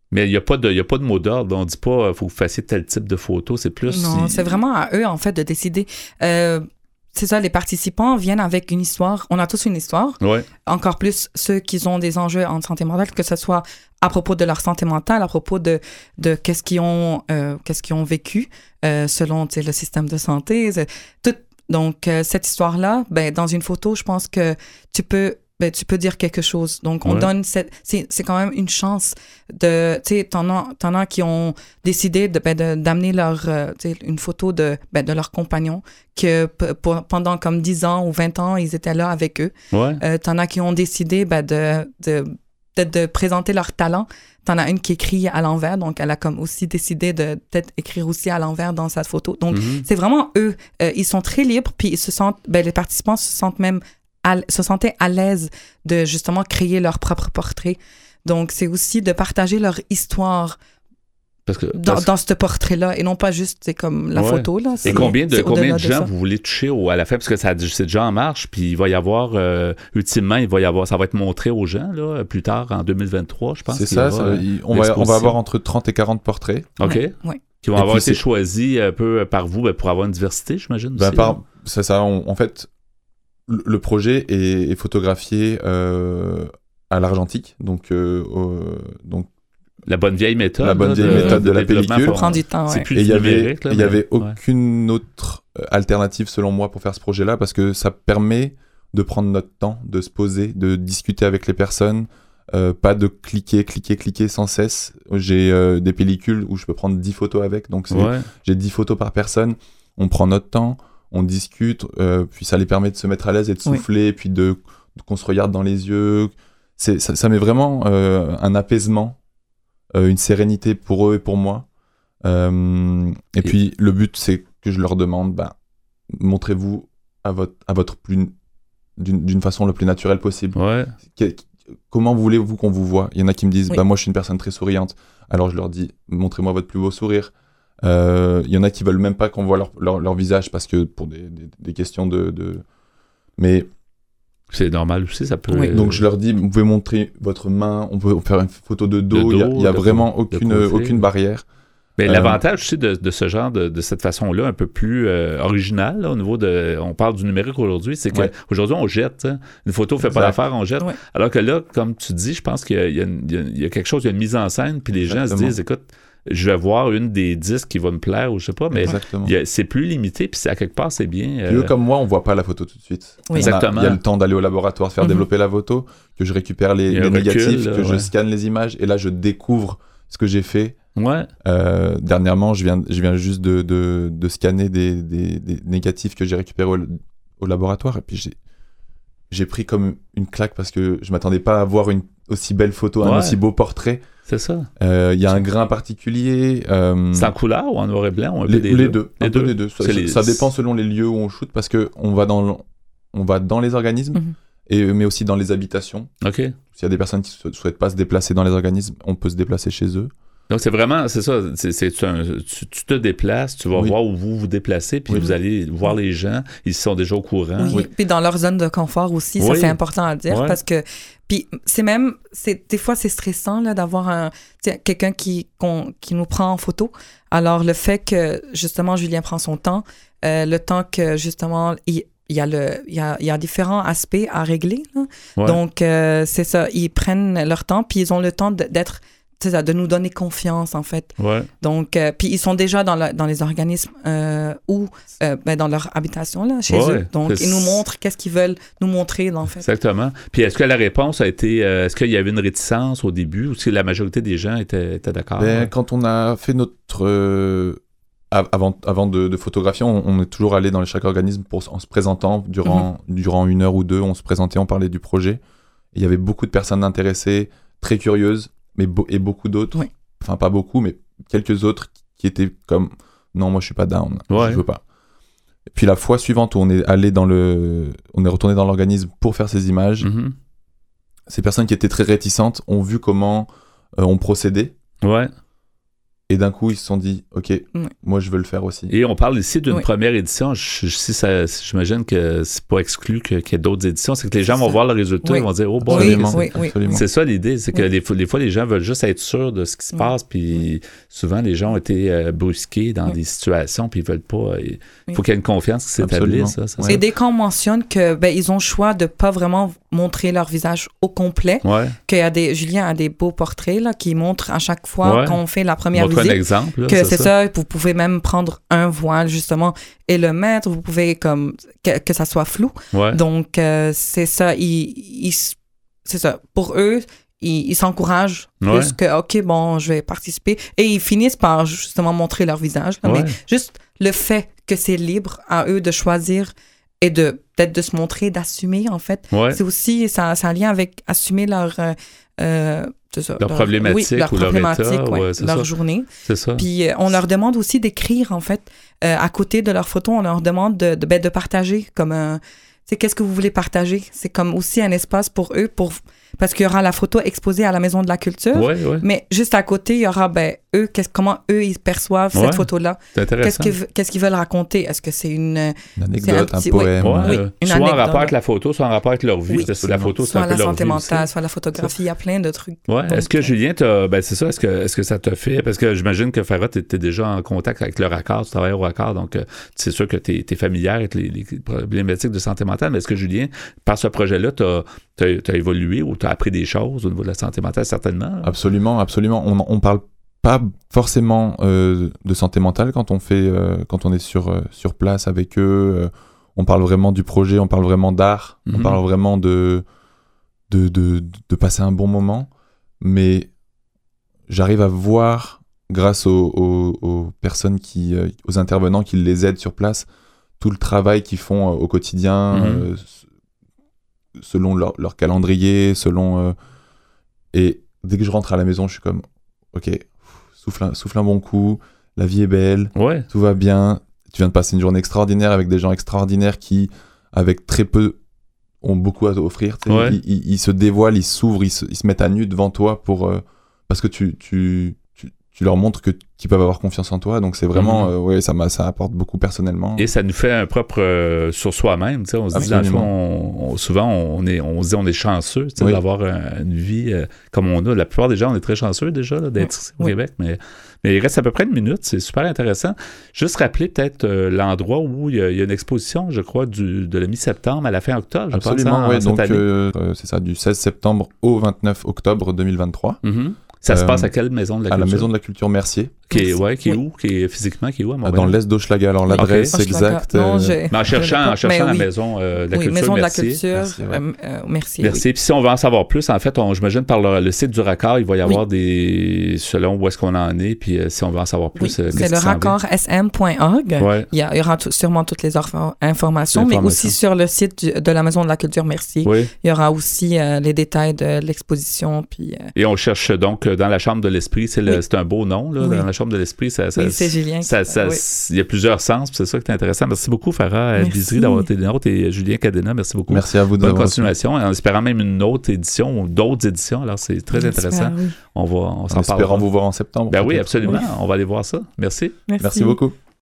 mais il n'y a, pas de, a pas de mot d'ordre. On ne dit pas il euh, faut que vous fassiez tel type de photo. C'est plus. Non, c'est vraiment à eux, en fait, de décider. Euh, c'est ça, les participants viennent avec une histoire. On a tous une histoire. Ouais. Encore plus ceux qui ont des enjeux en santé mentale, que ce soit à propos de leur santé mentale, à propos de, de qu'est-ce qu'ils ont, euh, qu'est-ce qu'ils ont vécu selon le système de santé. Tout, donc, cette histoire-là, ben, dans une photo, je pense que tu peux ben, tu peux dire quelque chose. Donc, on donne cette. C'est quand même une chance de. Tu sais, t'en as, as qui ont décidé ben, d'amener de, leur. Euh, une photo de, ben, de leur compagnon, que pendant comme 10 ans ou 20 ans, ils étaient là avec eux. Ouais. Euh, t'en as qui ont décidé ben, de, de peut-être de présenter leur talent. T'en as une qui écrit à l'envers, donc elle a comme aussi décidé de peut-être écrire aussi à l'envers dans sa photo. Donc Mhm. c'est vraiment eux, euh, ils sont très libres, puis ils se sentent, ben, les participants se sentent même, à se sentaient à l'aise de justement créer leur propre portrait. Donc c'est aussi de partager leur histoire Parce que, dans, parce- dans ce portrait-là et non pas juste c'est comme la Ouais. photo là. Et c'est- combien de, combien de gens ça. vous voulez toucher au- à la fin? Parce que ça, c'est déjà en marche, puis il va y avoir, euh, ultimement, il va y avoir, ça va être montré aux gens, là, plus tard, en 2023, je pense. C'est ça, aura, ça- euh, il- on, va, on va avoir entre 30 et 40 portraits. OK. Ouais, ouais. Qui vont Et avoir été choisis un peu par vous ben, pour avoir une diversité, j'imagine. Ben, par- ça, on- en fait, le, projet est, est photographié euh, à l'argentique, donc, euh, au- donc La bonne vieille méthode. La bonne là, vieille méthode de la développement pellicule. Prend du temps, C'est ouais. plus et il du y avait, il y ouais. aucune autre euh, alternative selon moi pour faire ce projet-là parce que ça permet de prendre notre temps, de se poser, de discuter avec les personnes, euh, pas de cliquer, cliquer, cliquer sans cesse. J'ai euh, des pellicules où je peux prendre 10 photos avec, donc Ouais. j'ai 10 photos par personne. On prend notre temps, on discute, euh, puis ça les permet de se mettre à l'aise et de Oui. souffler, puis de qu'on se regarde dans les yeux. C'est ça, ça met vraiment euh, un apaisement, euh, une sérénité pour eux et pour moi. Et, Et- puis le but, c'est que je leur demande, bah, montrez-vous à votre, à votre plus d'une d'une façon le plus naturelle possible. Ouais. Que- comment voulez-vous qu'on vous voit? Il y en a qui me disent, Oui. bah moi je suis une personne très souriante. Alors je leur dis, montrez-moi votre plus beau sourire. Euh, Il y en a qui veulent même pas qu'on voit leur, leur, leur visage parce que pour des, des, des questions de, de... Mais C'est normal aussi, ça peut. Oui. donc je leur dis, vous pouvez montrer votre main, on peut faire une photo de dos. Il y a, vraiment aucune, côté. aucune barrière. Mais Euh, l'avantage aussi de, de ce genre, de, de cette façon-là, un peu plus euh, original, là, au niveau de. On parle du numérique aujourd'hui, c'est Ouais. qu'aujourd'hui, on jette. hein. Une photo fait pas l'affaire, on jette. Ouais. Alors que là, comme tu dis, je pense qu'il y a, il y y a- quelque chose, il y a une mise en scène, puis les gens se disent écoute, je vais voir une des dix qui va me plaire, ou je sais pas, mais c'est plus limité, puis c'est- à quelque part, c'est bien. Puis eux, euh, comme moi, on voit pas la photo tout de suite. Oui. Exactement. Il y a le temps d'aller au laboratoire, faire Mhm. développer la photo, que je récupère les, recul, négatifs, là, que je scanne les images, et là, je découvre ce que j'ai fait. Ouais. Euh, dernièrement, je viens, je viens juste de, de, de scanner des, des, des négatifs que j'ai récupérés au, au laboratoire, et puis j'ai, j'ai pris comme une claque parce que je m'attendais pas à voir une aussi belle photo, un aussi beau portrait. C'est ça. Euh, Il y a un grain particulier. euh, C'est en couleur ou en noir et blanc un les, deux? deux. Les un peu deux. les deux. Ça, C'est les- ça dépend selon les lieux où on shoot parce que on va dans, le- on va dans les organismes, Mhm. et, mais aussi dans les habitations. OK. S'il y a des personnes qui ne souhaitent pas se déplacer dans les organismes, on peut se déplacer chez eux. Donc, c'est vraiment, c'est ça, c'est, c'est un- tu, tu te déplaces, tu vas Oui. voir où vous vous déplacez, puis Oui. vous allez voir les gens, ils sont déjà au courant. Oui. Puis dans leur zone de confort aussi, ça c'est important à dire parce que puis c'est même c'est des fois c'est stressant là d'avoir un quelqu'un qui qu'on- qui nous prend en photo. Alors le fait que justement Julien prend son temps, euh, le temps que justement il il y a le il y a, il y a différents aspects à régler là. Ouais. Donc euh, c'est ça, ils prennent leur temps puis ils ont le temps d'être de nous donner confiance en fait. Ouais. Donc, euh, puis ils sont déjà dans, la- dans les organismes euh, ou euh, ben, dans leur habitation, là, chez Ouais, eux. Donc, ils nous montrent qu'est-ce qu'ils veulent nous montrer, en fait. Exactement. Puis est-ce que la réponse a été, euh, est-ce qu'il y avait une réticence au début ou si la majorité des gens étaient, étaient d'accord? Ben, Quand on a fait notre. euh, av- avant avant de, de photographier, on, on est toujours allé dans chaque organisme pour, en se présentant. Durant, Mhm. durant une heure ou deux, on se présentait, on parlait du projet. Et il y avait beaucoup de personnes intéressées, très curieuses, mais et beaucoup d'autres. Oui. Enfin, pas beaucoup, mais quelques autres qui étaient comme non, moi je suis pas down, Ouais. je veux pas. Et puis la fois suivante où on est allé dans le, on est retourné dans l'organisme pour faire ces images, Mhm. ces personnes qui étaient très réticentes ont vu comment euh, on procédait Ouais. Et d'un coup ils se sont dit ok, moi je veux le faire aussi. Et on parle ici d'une Oui. première édition. Je- si ça- si j'imagine que c'est pas exclu que- qu'il y ait d'autres éditions. C'est que les gens vont ça. voir le résultat, Oui. ils vont dire Oh, bon, Absolument. oui, oui. Absolument. C'est ça l'idée, c'est que Oui. des, fois, des fois, les gens veulent juste être sûrs de ce qui se Oui. passe, puis souvent, les gens ont été euh, brusqués dans Oui. des situations, puis ils veulent pas. euh, Il Oui. faut qu'il y ait une confiance qui Absolument. s'établisse. Et dès qu'on mentionne que ben, ils ont le choix de pas vraiment montrer leur visage au complet. Ouais. qu'il y a des Julien a des beaux portraits là qui montrent à chaque fois Ouais. quand on fait la première Montre un exemple. là, que c'est ça. vous pouvez même prendre un voile justement et le mettre, vous pouvez comme que, que ça soit flou. Ouais. Donc euh, c'est ça, ils, ils- c'est ça. Pour eux, ils ils s'encouragent Ouais. plus que ok bon je vais participer et ils finissent par justement montrer leur visage. là. Ouais. Mais juste le fait que c'est libre à eux de choisir et de peut-être de se montrer, d'assumer en fait. C'est aussi, ça, c'est un lien avec assumer leur, euh, euh, c'est ça, Leur problématique oui, leur ou leur problématique, état, ouais, ouais, c'est leur ça. journée. C'est ça. Puis euh, on leur demande aussi d'écrire en fait euh, à côté de leurs photos. On leur demande de, de, ben, de partager comme un, tu sais, qu'est-ce que vous voulez partager? C'est comme aussi un espace pour eux pour parce qu'il y aura la photo exposée à la maison de la culture. Ouais. Mais juste à côté, il y aura ben eux, qu'est-ce, comment eux ils perçoivent Ouais. cette photo-là? C'est Qu'est-ce intéressant. qu'ils, qu'est-ce qu'ils veulent raconter? Est-ce que c'est une Une C'est un anecdote, un, petit- poème. Ouais, Oui, euh, une soit en anecdote. rapport avec la photo, soit en rapport avec leur vie. Oui. La photo, c'est soit un peu la leur santé aussi. mentale, soit la photographie, il y a plein de trucs. Ouais. Donc, Est-ce que euh, Julien, t'as- ben c'est ça, est-ce que, est-ce que ça te fait, parce que j'imagine que Farah, t'étais déjà en contact avec le raccord, tu travailles au raccord, donc euh, c'est sûr que t'es es familière avec les, les problématiques de santé mentale, mais est-ce que Julien, par ce projet-là, t'as as, évolué ou t'as appris des choses au niveau de la santé mentale, certainement? Absolument, absolument. On, on parle pas forcément euh, de santé mentale quand on fait, euh, quand on est sur euh, sur place avec eux. on parle vraiment du projet, on parle vraiment d'art, on Mhm. parle vraiment de de, de de passer un bon moment. Mais j'arrive à voir, grâce aux, aux- aux personnes qui, aux intervenants qui les aident sur place, tout le travail qu'ils font au quotidien, Mhm. selon leur, leur calendrier, selon et dès que je rentre à la maison, je suis comme, ok, souffle un, souffle un bon coup, la vie est belle, Ouais. tout va bien. Tu viens de passer une journée extraordinaire avec des gens extraordinaires qui, avec très peu, ont beaucoup à offrir. tu sais. Ouais. Ils, ils- ils se dévoilent, ils s'ouvrent, ils se, ils se mettent à nu devant toi pour, euh, parce que tu, tu, tu, leur montres que qu'ils peuvent avoir confiance en toi. Donc c'est vraiment, Mhm. euh, ouais, ça, m'a- ça apporte beaucoup personnellement. Et ça nous fait un propre euh, sur soi-même. tu sais. On se dit, dans le fond, Absolument. on- on- souvent, on, est, on se dit on est chanceux Oui. d'avoir un- une vie euh, comme on a. La plupart des gens, on est très chanceux déjà d'être ici au Oui. Québec, mais, mais il reste à peu près une minute. C'est super intéressant. Juste rappeler peut-être euh, l'endroit où il y, a, il y a une exposition, je crois, du, de la mi-septembre à la fin octobre. je pense, Absolument, hein, ouais. cette Donc c'est ça, du 16 septembre au 29 octobre 2023, Mhm. Ça se euh, passe à quelle maison de la à la culture? Maison de la Culture Mercier, Qui est, ouais, qui est Oui. où? Qui est physiquement, qui est où à Montréal? dans l'est d'Hochelaga. Alors l'adresse Ok. exacte. Non, euh, Mais en cherchant, en cherchant Mais la oui. maison euh, de la oui, culture. Maison de la merci. culture. Merci, ouais. euh, merci. Merci. oui. Puis si on veut en savoir plus, en fait, on, j'imagine par le, le site du raccord, il va y avoir des. selon où est-ce qu'on en est, puis euh, si on veut en savoir Oui, plus, c'est le raccordsm.org. Ouais. Il y, a- il y aura sûrement toutes les informations, mais aussi sur le site du- de la Maison de la Culture Merci. Oui. Il y aura aussi euh, les détails de l'exposition. Puis, euh, Et on cherche donc dans la chambre de l'esprit, c'est, le- Oui. un beau nom, là, Oui. dans la chambre de l'esprit. Ça, ça, oui, c'est Julien. ça, qui- ça- oui. Il y a plusieurs sens, puis c'est ça qui est intéressant. Merci beaucoup, Farah Merci. Bizery, d'avoir été nôtre, et Julien Cadena, merci beaucoup. Merci à vous de Bonne continuation, en espérant même une autre édition ou d'autres éditions. Alors, c'est très intéressant. oui. On va, on En s'en espérant parlera. vous voir en septembre. Ben oui, absolument. On va aller voir ça. Merci. Merci beaucoup.